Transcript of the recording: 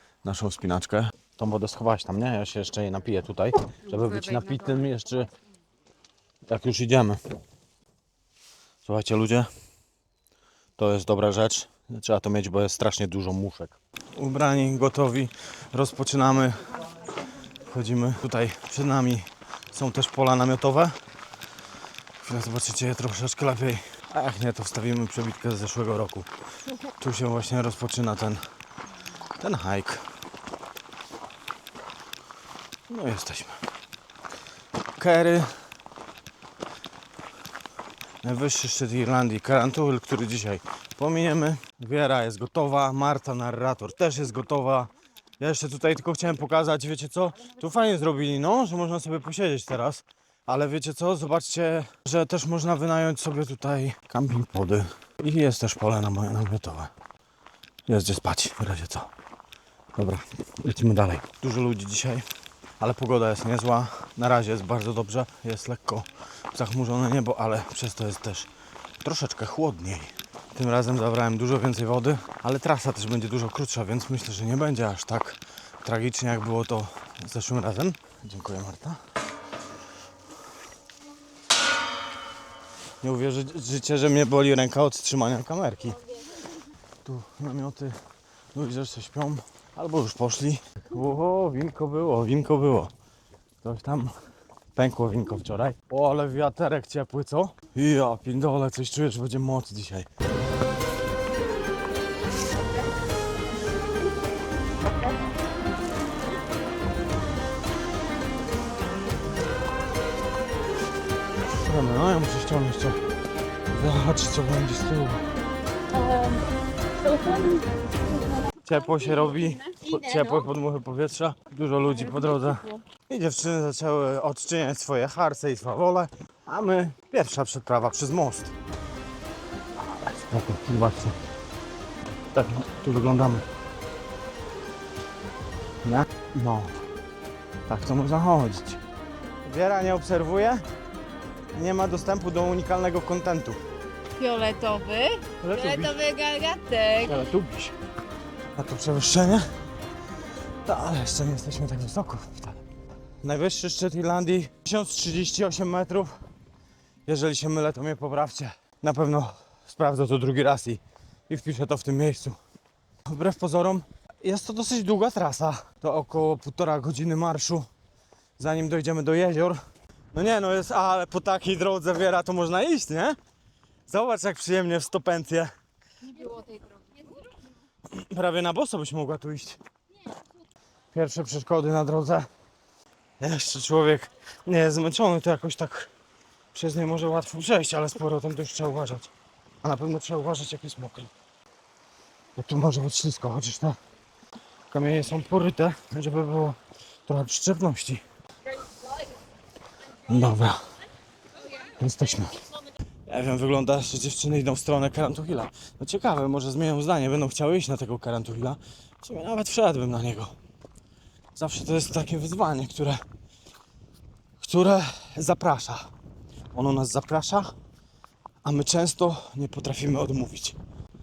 naszą spinaczkę. Tą wodę schowałaś tam, nie? Ja się jeszcze jej napiję tutaj, żeby być napitym jeszcze jak już idziemy. Słuchajcie ludzie, to jest dobra rzecz. Trzeba to mieć, bo jest strasznie dużo muszek. Ubrani, gotowi, rozpoczynamy. Wchodzimy tutaj przed nami. Są też pola namiotowe. Chwilę zobaczycie je troszeczkę lepiej. A jak nie, to wstawimy przebitkę z zeszłego roku. Tu się właśnie rozpoczyna ten, ten hike. No jesteśmy. Kerry. Najwyższy szczyt Irlandii, Karantuil, który dzisiaj pominiemy. Wiera jest gotowa, Marta, narrator też jest gotowa. Ja jeszcze tutaj tylko chciałem pokazać, wiecie co? Tu fajnie zrobili, no, że można sobie posiedzieć teraz. Ale wiecie co? Zobaczcie, że też można wynająć sobie tutaj camping pody. I jest też pole na moje namiotowe. Jest gdzie spać, w razie co. Dobra, lecimy dalej. Dużo ludzi dzisiaj, ale pogoda jest niezła. Na razie jest bardzo dobrze. Jest lekko zachmurzone niebo, ale przez to jest też troszeczkę chłodniej. Tym razem zabrałem dużo więcej wody, ale trasa też będzie dużo krótsza, więc myślę, że nie będzie aż tak tragicznie, jak było to zeszłym razem. Dziękuję, Marta. Nie uwierzycie, że mnie boli ręka od trzymania kamerki. Tu namioty, ludzie jeszcze śpią, albo już poszli. O, winko było, winko było. Ktoś tam pękło winko wczoraj. O, ale wiaterek ciepły, co? Ja pindole, coś czuję, że będzie moc dzisiaj. Ja muszę ściągnąć jeszcze. Zobaczyć co będzie z tyłu. Ciepło się robi, po- ciepłe podmuchy powietrza, dużo ludzi po drodze. I dziewczyny zaczęły odczyniać swoje harce i swawole, a my pierwsza przeprawa przez most. Zobaczcie. Tak tu wyglądamy. Nie? No. Tak to można chodzić. Wiera nie obserwuje, nie ma dostępu do unikalnego kontentu. Fioletowy? Fioletowy gagatek. Ale tu biś. A to przewyższenie? No, ale jeszcze nie jesteśmy tak wysoko wcale. Najwyższy szczyt Irlandii 1038 metrów. Jeżeli się mylę, to mnie poprawcie. Na pewno sprawdzę to drugi raz i, i wpiszę to w tym miejscu. Wbrew pozorom, jest to dosyć długa trasa. To około półtora godziny marszu, zanim dojdziemy do jezior. No nie, no jest, ale po takiej drodze wiera to można iść, nie? Zobacz jak przyjemnie w stopencję. Prawie na boso byś mogła tu iść. Pierwsze przeszkody na drodze. Jeszcze człowiek nie jest zmęczony, to jakoś tak przez nie może łatwo przejść, ale z powrotem to już trzeba uważać. A na pewno trzeba uważać jak jest mokry. Bo tu może być ślisko, chociaż te kamienie są poryte, żeby było trochę przyczepności. Dobra. Jesteśmy. Ja wiem, wygląda, że dziewczyny idą w stronę Karantuhila. No ciekawe, może zmienią zdanie, będą chciały iść na tego Karantuhila. Sumie nawet wszedłbym na niego. Zawsze to jest takie wyzwanie, które, które zaprasza. Ono nas zaprasza, a my często nie potrafimy odmówić.